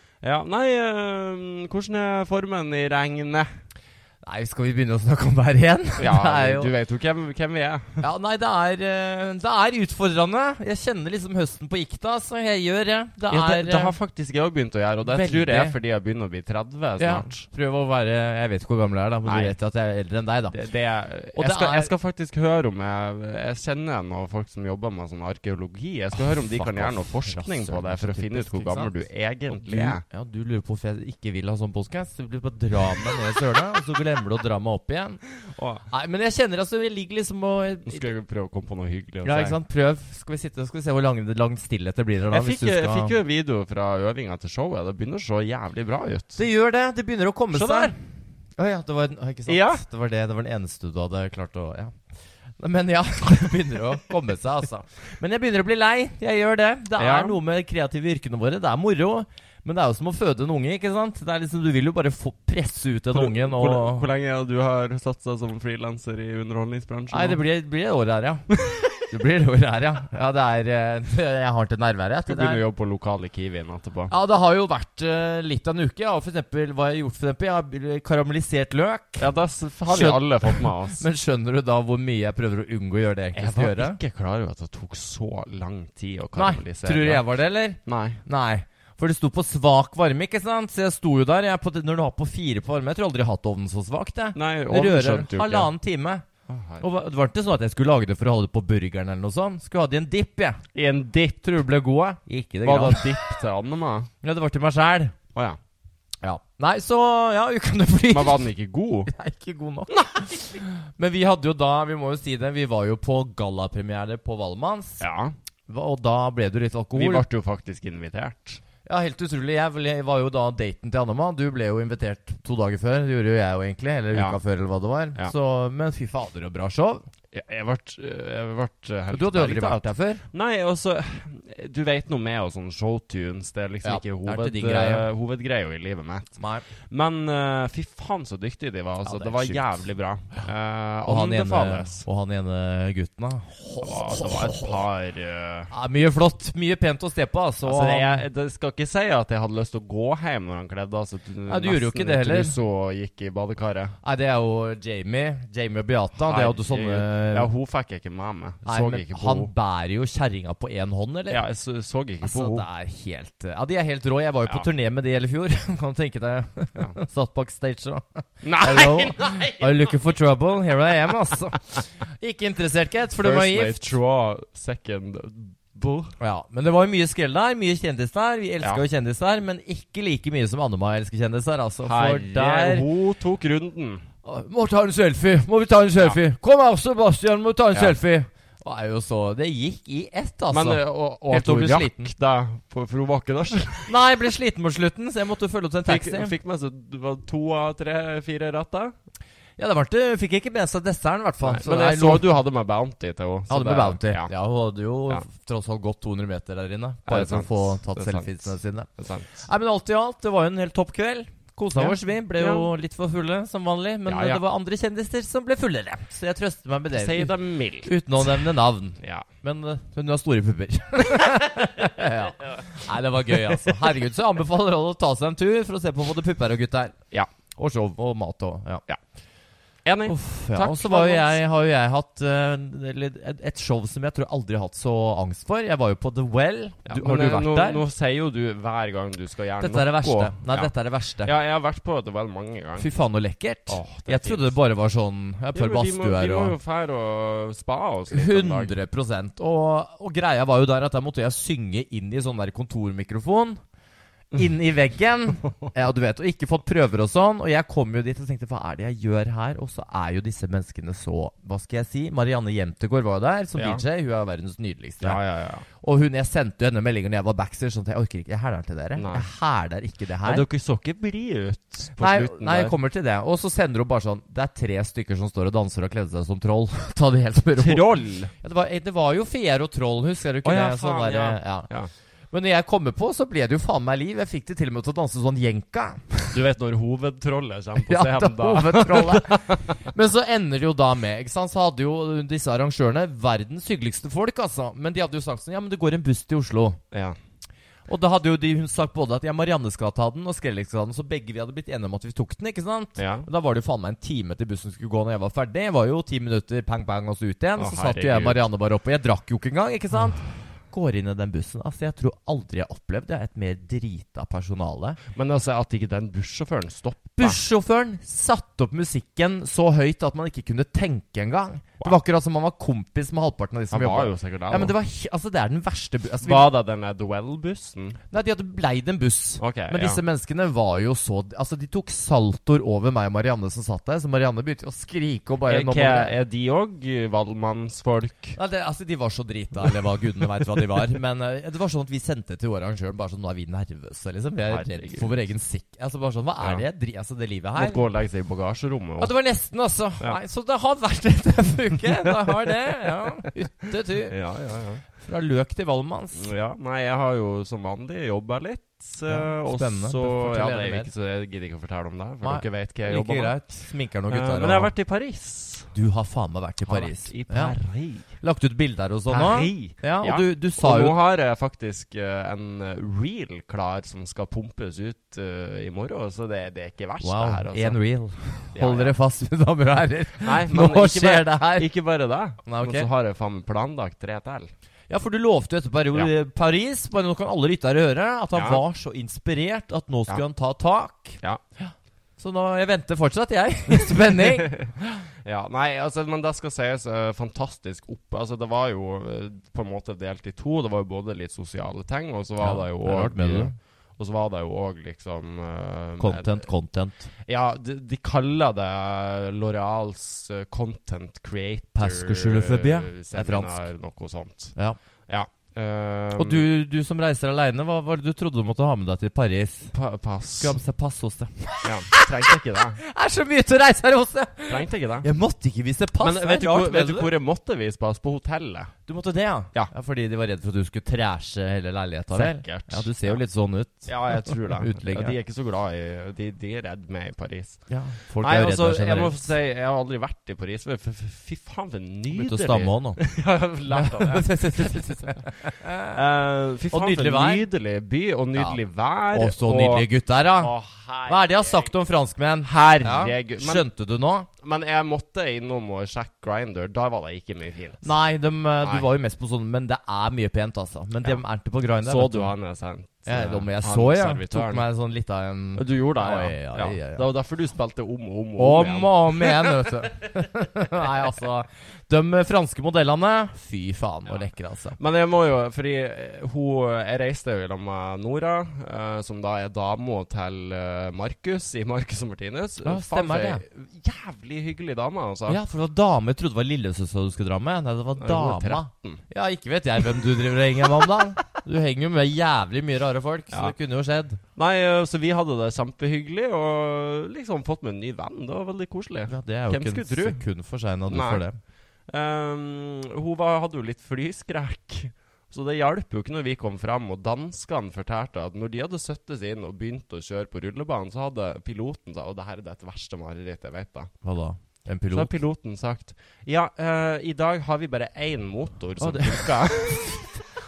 Ja, nei, eh, hvordan er formen i regnet? Nei, skal vi begynne å snakke om hver igjen? Ja, det er jo, du vet jo hvem, hvem vi er. ja, nei, det er, eh, det er utfordrende. Jeg kjenner liksom høsten på ikta, så jeg gjør det. Det ja, er det, det eh, har faktisk jeg òg begynt å gjøre, og det veldig- tror jeg er fordi jeg begynner å bli 30 Ja. snart. Prøv å være Jeg vet ikke hvor gammel jeg er, da, men Nei. du vet jo at jeg er eldre enn deg, da. Det, det, jeg, Og det skal, er- jeg skal faktisk høre om jeg, jeg kjenner noen folk som jobber med sånn arkeologi. Jeg skal Åh, høre om de fuck kan gjøre noe off. forskning på det for å Rasshøl, finne ut hvor ikke gammel du sant? Og du, egentlig ja, er. du lurer på hvorfor jeg ikke vil ha sånn podcast. Du vil bare dra meg ned i søla, og så glemmer du å dra meg opp igjen. Åh, Nei, men jeg kjenner altså Jeg ligger liksom og Nå skal jeg prøve å komme på noe hyggelig å Ja, si. ikke sant. Prøv. Skal vi sitte skal vi se hvor lang, lang stillhet det blir her, da. Jeg hvis fikk, du jeg skal- fikk jo en video fra øvinga til showet. Det begynner å se jævlig bra ut. Det gjør det. Det begynner å komme Se seg. der! Å ja, det var, den- å, ikke sant? Sånn Ja. Det var det Det var den eneste du hadde klart å Ja. Men ja, det begynner å komme seg, altså. Men jeg begynner å bli lei. Jeg gjør det. Det er Ja. noe med de kreative yrkene våre. Det er moro. Men det er jo som å føde en unge, ikke sant? Det er liksom, du vil jo bare få presse ut den ungen Hvor, og hvor lenge har du har satsa som frilanser i underholdningsbransjen? Nei, det blir, blir et år her, ja. Det blir et år her, ja. Ja, det er eh, Jeg har til nerver, jeg. Du Det er- begynner å jobbe på lokale Kiwien etterpå. Ja, det har jo vært eh, litt av en uke. Ja. Og For eksempel, hva har jeg gjort? For eksempel, jeg har karamellisert løk. Ja, da s- har vi Skjøn- alle fått med oss. Men skjønner du da hvor mye jeg prøver å unngå å gjøre det jeg egentlig Jeg skal var gjøre? ikke klar over at det tok så lang tid å Nei, karamellisere. tror du jeg var det, eller? Nei. Nei. For det sto på svak varme, ikke sant? Så jeg sto jo der. Jeg er på, når du har på fire på varme Jeg tror aldri jeg har hatt ovnen så svakt, jeg. Nei, ovnen Rører skjønte jo ikke. halvannen time. Å, Og hva- det var ikke sånn at jeg skulle lage det for å holde det på burgeren eller noe sånt. Skulle ha det i en dipp, jeg. herre. I en dipp. Tror du det ble god, jeg? Ikke det Var grann. det dipp til Annema? Ja, det var til meg sjæl. Å ja. Ja. Nei, så ja, ukene flyr. Men var den ikke god? Jeg er ikke god nok. Men vi hadde jo da, vi må jo si det, vi var jo på gallapremiere på Valmanns. Ja. Hva- Og da ble det jo litt Vi alkohol. ble jo faktisk invitert. Ja, helt utrolig. Jeg ble- jeg var jo da daten til Annema. Du ble jo invitert to dager før. Det gjorde jo jeg jo egentlig. Eller Ja. uka før, eller hva det var. Ja. Så, men fy fader, og bra show. Jeg jeg ble, jeg ble helt Du hadde jo aldri bergtatt. vært der før. Nei, altså Du vet noe med oss, sånn showtunes. Det er liksom Ja, ikke det er hoved, ikke din greie. eh, hovedgreia i livet mitt. Nei. Men eh, fy faen, så dyktige de var. Ja, Altså. det er det, var sjukt. jævlig bra. Eh, Og han ene, anbefales. og han ene gutten, da. Det var- det var et par eh, Ja, mye flott. Mye pent å se på, altså. Altså, det, jeg, det skal ikke si at jeg hadde lyst til å gå hjem når han kledde av seg. Nei, du gjorde jo ikke det heller. Så gikk i badekaret. Nei, det er jo Jamie. Jamie og Beata. Det er jo sånne Ja, hun fikk jeg ikke med meg. Eh. Nei, så men ikke på han henne. bærer jo kjerringa på én hånd, eller? Ja, jeg så, så ikke Altså, på det henne. er helt Ja, de er helt rå. Jeg var jo på Ja. turné med de hele fjor. Kan du tenke deg. Ja. Satt bak stage og Nei! Hello, are you looking for trouble? Here I am, altså. Ikke interessert, Kate, for det var First gift. mate, draw, second uh, bull. Ja, men det var jo mye skrell der. Mye kjendis der. Vi elsker Ja. jo kjendis der, men ikke like mye som Annema elsker kjendis der, altså. For Herre, der hun tok runden. Å, Må ta en selfie! Må vi ta en selfie? Kom her, Sebastian, må ta en Ja. selfie! Det er jo så Det gikk i ett, altså. Men eh, og, og Helt at hun til hun ble sliten. rakk deg, for, for hun var ikke der. Nei, jeg ble sliten mot slutten, så jeg måtte følge opp til en Fikk, taxi. fikk med seg det var to av tre, fire retter. Ja, det var ikke, fikk ikke med seg desserten, i hvert fall. Nei, Men jeg det så lå- du hadde med Bounty til henne. så hadde med det- Bounty. Ja. Ja, hun hadde jo Ja. tross alt gått 200 meter der inne. Ja, det Bare er for å få sant. tatt Det er sant. selfiesene sine. det er sant. Nei, men alt i alt, det var jo en helt topp kveld. Kosa Ja. oss, vi. Ble jo litt for fulle, som vanlig. Men Ja, ja. det var andre kjendiser som ble fullere. Så jeg trøster meg med det. Si det mildt. Uten å nevne navn. Ja. Men eh, hun har store pupper. ja. Nei, det var gøy, altså. Herregud, så jeg anbefaler alle å ta seg en tur for å se på både pupper og gutter. Ja. Og show og mat og ja. Enig. Uff, ja. Takk, og så var jo Valmans. jeg, har jo jeg hatt eh, eller et- et show som jeg tror jeg aldri har hatt så angst for. Jeg var jo på The Well. Ja, Du, men, har du eh, vært nå, der? Nå sier jo du hver gang du skal gjøre dette er det verste. Nei, ja. dette er det verste. Ja, jeg har vært på det vel mange ganger. Fy faen, så lekkert. Åh, det er jeg trodde det bare var sånn ja, Et Ja, par men vi må- badstuer Vi må jo og fære og spa oss litt en dag. 100 og, og greia var jo der at der måtte jeg synge inn i sånn der kontormikrofon. inn i veggen. Eh, og du vet, og ikke fått prøver og sånn. Og jeg kom jo dit og tenkte hva er det jeg gjør her? Og så er jo disse menneskene så Hva skal jeg si? Marianne Jentegård var jo der som Ja. DJ. Hun er verdens nydeligste. Ja, ja, ja. Og hun, jeg sendte jo henne meldinger når jeg var backstage. Sånn at jeg orker ikke, jeg hæler den til dere. Nei. Jeg hæler ikke det Og her. dere så ikke bri ut på Nei, slutten nei, jeg der. kommer til det. Og så sender hun bare sånn Det er tre stykker som står og danser og kledde seg som troll. Ta det helt med ro. Troll! Ja, det, var, det var jo fier og troll, husker du Å ikke ja, det? Sånn faen, der, ja. ja. Men når jeg kommer på, så ble det jo faen meg liv. Jeg fikk det til og med til å danse sånn jenka. Du vet når hovedtrollet kommer på Ja, det scenen, er da. hovedtrollet. Men så ender det jo da med ikke sant? Så hadde jo disse arrangørene verdens hyggeligste folk, altså. Men de hadde jo sagt sånn Ja, men det går en buss til Oslo. Ja. Og da hadde jo de hun sagt både at ja, Marianne skal ta den, og Skrellex skal ta den. Så begge vi hadde blitt enige om at vi tok den, ikke sant? Ja. Og Da var det jo faen meg en time til bussen skulle gå når jeg var ferdig. Det var jo ti minutter, pang, pang, og så ut igjen. Å, så satt jo jeg herregud. og Marianne bare oppe. Jeg drakk jo ikke engang, ikke sant? Går inn i den bussen. Altså, jeg tror aldri jeg har opplevd det. er Et mer drita personale. Men altså, at ikke den bussjåføren stoppa Bussjåføren satte opp musikken så høyt at man ikke kunne tenke engang. Det var akkurat som man var kompis med halvparten av de som Han var jobba. jo sikkert der. Ja, men det da. var he- Altså, det er den verste bu altså, vi- Var det den der Duell-bussen? Nei, de hadde bleid en buss. Ok, Men disse menneskene var jo så Altså, de tok saltoer over meg og Marianne som satt der. Så Marianne begynte å skrike og ja. bare Er, nå må hva, dere- er de òg valgmannsfolk? Nei, det, altså, De var så drita, eller hva gudene veit hva de var. Men eh, det var sånn at vi sendte til arrangøren bare sånn Nå er vi nervøse, liksom. Vi er redd Herregud. for vår egen sikk... Altså bare sånn Hva er det jeg driver Altså, det livet Måtte her gå og legge seg i bagasjerommet. ja, Og... det var nesten, altså. Ja. Nei, så det har vært en tøff uke. Det har det. ja Ute tur. Ja, ja, ja. Fra løk til Valmanns. Ja, nei, jeg har jo som vanlig jobba litt. Ja, eh, og spennende. så Fortell Ja, det gjerne er mer. jo ikke så jeg gidder ikke å fortelle om det, for Nei, dere vet hva jeg Like jobber med. greit. Sminker'n og Eh, gutta. men jeg har vært i Paris. Du har faen meg vært i Paris. Har vært i Ja. Paris. Lagt ut bilder og sånn òg. Paris. Ja, og Ja. Du, du sa Og jo nå har jeg faktisk eh, en reel klar som skal pumpes ut eh, i morgen, så det, det er ikke verst, Wow, det her. altså. én reel. Ja, Hold dere fast, mine damer og herrer. Nei, men Nå ikke skjer bare, det her! Ikke bare det, Nei, ok. men så har jeg faen meg planlagt tre til. Ja, for du lovte jo etter Pari Paris, bare nå kan alle lyttere høre, at han Ja. var så inspirert at nå skulle han ta tak. Ja. Så nå, jeg venter fortsatt, jeg. I spenning. Ja, nei, altså, men det skal sies eh, fantastisk opp. Altså, det var jo eh, på en måte delt i to. Det var jo både litt sosiale ting, og så var Ja, det jo det er rart med det. Og så var det jo òg liksom eh, Content, content. Ja, de, de kaller det Loreals eh, content creator Parce que je le fais bien. eh, Det er fransk. seminar, Noe sånt. Ja. Ja. eh, Og du, du som reiser aleine, hva var det du trodde du måtte ha med deg til Paris? pa Pass. Skal ha med seg pass hos deg. Ja, trengte ikke det. Det er så mye til å reise her hos deg! Trengte ikke det. Jeg måtte ikke vise pass. Men det er vet du, hvor, rart med vet du det. hvor jeg måtte vise pass? På hotellet. Du måtte det, ja? Ja. Fordi de var redd for at du skulle trashe hele leiligheta, vel? Sikkert. Ja, du ser jo litt sånn ut. Ja, jeg tror det. Uteligger. Ja, de er ikke så glad i De, de er redd meg i Paris. Ja. Folk Nei, er jo redd altså, for jeg må generelt. si Jeg har aldri vært i Paris. men f- f- Fy faen, for nydelig Begynte å stamme òg nå. Ja, jeg har lært av det. Eh, fy faen, Og for nydelig vær. nydelig by, og nydelig vær. Og så nydelige gutter, da. Å, Hva er det jeg har sagt om franskmenn? Herregud. Ja. Men, Skjønte du nå? men jeg måtte innom og sjekke Grinder. Da var det ikke mye fint. Nei, dem, eh, Nei. du var jo mest på sånn Men det er mye pent, altså. Men dem er ikke på grinder. Så vet du han jeg sendte? Ja, eh, dem jeg han så, ja. Tok servitøren? meg sånn litt av en Du gjorde det, ja. Oi, ja, ja, ja. Det var derfor du spilte om og om, og om Om igjen. og om igjen, vet du. Nei, altså. De franske modellene Fy faen, så lekre, altså. Men jeg må jo, fordi eh, hun, jeg reiste jo sammen med Nora, eh, som da er dama til eh, Markus i Markus og Martinus. Ja, Faen, stemmer for ei Jævlig hyggelig dame, altså. Ja, for det var dame. Jeg trodde det var lillesøster du skulle dra med. Nei, det var Ja, hun er dama. 13. Ja, ikke vet jeg hvem du driver og henger med om, da. Du henger jo med jævlig mye rare folk, så Ja. det kunne jo skjedd. Nei, eh, så vi hadde det kjempehyggelig, og liksom fått med en ny venn. Det var veldig koselig. Ja, det er jo Hvem ikke skulle en tro? sekund for sein at du Nei. får det. Um, hun var, hadde jo litt flyskrekk. Så det hjalp jo ikke når vi kom fram og danskene fortalte at når de hadde sittet seg inn og begynt å kjøre på rullebanen, så hadde piloten sagt Og det her er det verste marerittet jeg vet, da. Hva da? En Så har pilot? piloten sagt Ja, eh, i dag har vi bare én motor som det- funker.